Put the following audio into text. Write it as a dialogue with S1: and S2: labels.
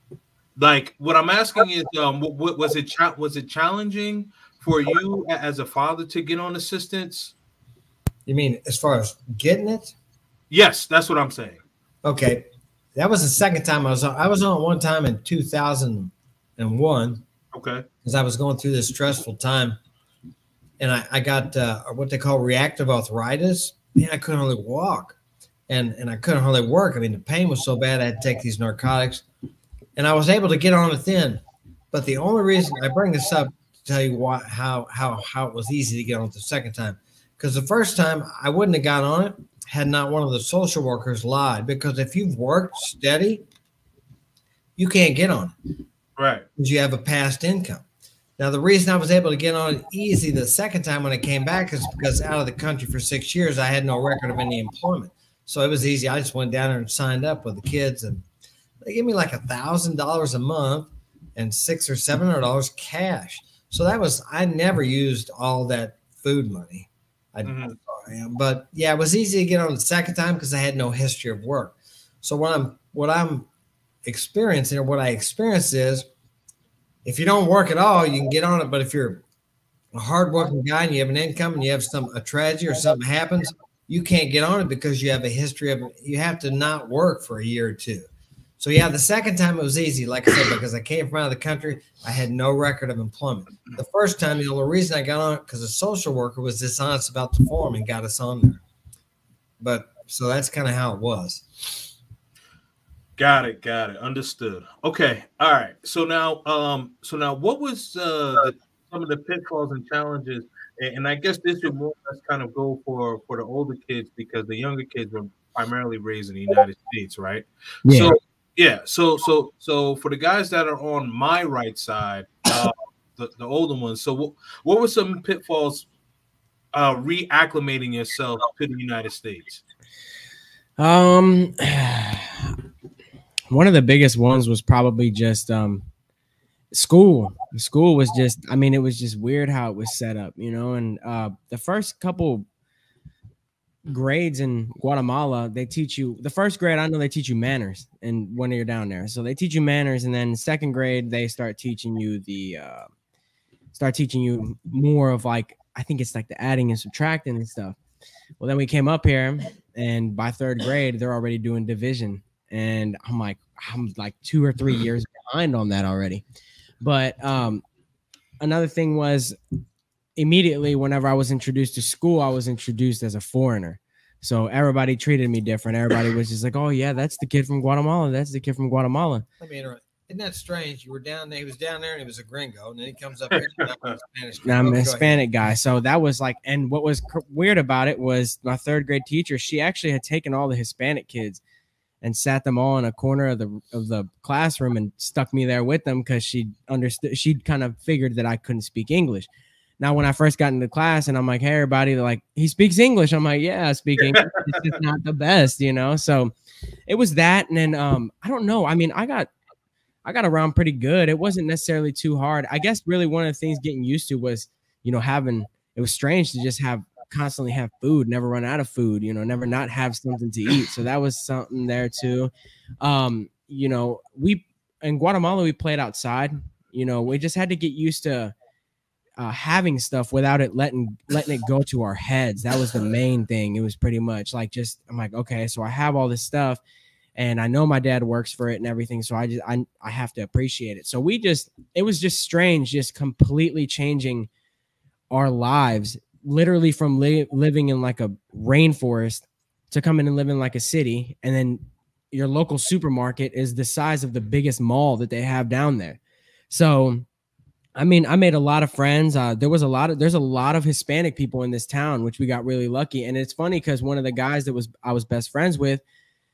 S1: Like, what I'm asking is, um, what, what was it? Cha- was it challenging for you as a father to get on assistance?
S2: You mean as far as getting it?
S1: Yes, that's what I'm saying.
S2: Okay, that was the second time I was on. I was on one time in 2001.
S1: Okay,
S2: because I was going through this stressful time, and I, I got uh, what they call reactive arthritis. Man, I couldn't hardly walk, and and I couldn't hardly work. I mean, the pain was so bad I had to take these narcotics, and I was able to get on it then. But the only reason I bring this up to tell you why how how how it was easy to get on it the second time, because the first time I wouldn't have got on it had not one of the social workers lied. Because if you've worked steady, you can't get on it.
S1: Right.
S2: Because you have a past income. Now, the reason I was able to get on it easy the second time when I came back is because out of the country for six years, I had no record of any employment. So it was easy. I just went down there and signed up with the kids, and they gave me like a thousand dollars a month and six or seven hundred dollars cash. So that was I never used all that food money. I, mm-hmm. But yeah, it was easy to get on the second time because I had no history of work. So what I'm what I'm experiencing or what I experience is if you don't work at all, you can get on it. But if you're a hardworking guy and you have an income and you have some a tragedy or something happens, you can't get on it because you have a history of you have to not work for a year or two. So yeah, the second time it was easy, like I said, because I came from out of the country, I had no record of employment. The first time, the only reason I got on it because a social worker was dishonest about the form and got us on there. But so that's kind of how it was.
S1: Got it, got it. Understood. Okay. All right. So now, um, so now what was uh the, some of the pitfalls and challenges? And, and I guess this would more or less kind of go for for the older kids because the younger kids were primarily raised in the United States, right? Yeah. So yeah. So so so for the guys that are on my right side, uh, the the older ones. So what what were some pitfalls uh reacclimating yourself to the United States?
S3: Um one of the biggest ones was probably just um school. School was just i mean it was just weird how it was set up you know and uh the first couple grades in guatemala they teach you the first grade i know they teach you manners and when you're down there. So they teach you manners and then second grade they start teaching you the uh start teaching you more of like i think it's like the adding and subtracting and stuff. Well then we came up here and by third grade they're already doing division and I'm like, I'm like two or three years behind on that already. But um, another thing was immediately whenever I was introduced to school, I was introduced as a foreigner. So everybody treated me different. Everybody was just like, "Oh yeah, that's the kid from Guatemala. That's the kid from Guatemala."
S2: Let me interrupt. Isn't that strange? You were down there. He was down there, and he was a gringo, and then he comes up. Here, Spanish
S3: now I'm a Hispanic guy, so that was like. And what was weird about it was my third grade teacher. She actually had taken all the Hispanic kids and sat them all in a corner of the of the classroom and stuck me there with them because she understood she'd kind of figured that I couldn't speak English. Now, when I first got into class and I'm like, hey, everybody, they're like, he speaks English. I'm like, yeah, I speak English. it's just not the best, you know? So it was that. And then um, I don't know. I mean, I got I got around pretty good. It wasn't necessarily too hard. I guess really one of the things getting used to was, you know, having it was strange to just have constantly have food, never run out of food, you know, never not have something to eat. So that was something there too. Um, you know, we in Guatemala we played outside. You know, we just had to get used to uh, having stuff without it letting letting it go to our heads. That was the main thing. It was pretty much like just I'm like, okay, so I have all this stuff and I know my dad works for it and everything. So I just I I have to appreciate it. So we just it was just strange, just completely changing our lives literally from li- living in like a rainforest to coming and living like a city and then your local supermarket is the size of the biggest mall that they have down there. So i mean i made a lot of friends. Uh, there was a lot of there's a lot of hispanic people in this town which we got really lucky. And it's funny because one of the guys that was i was best friends with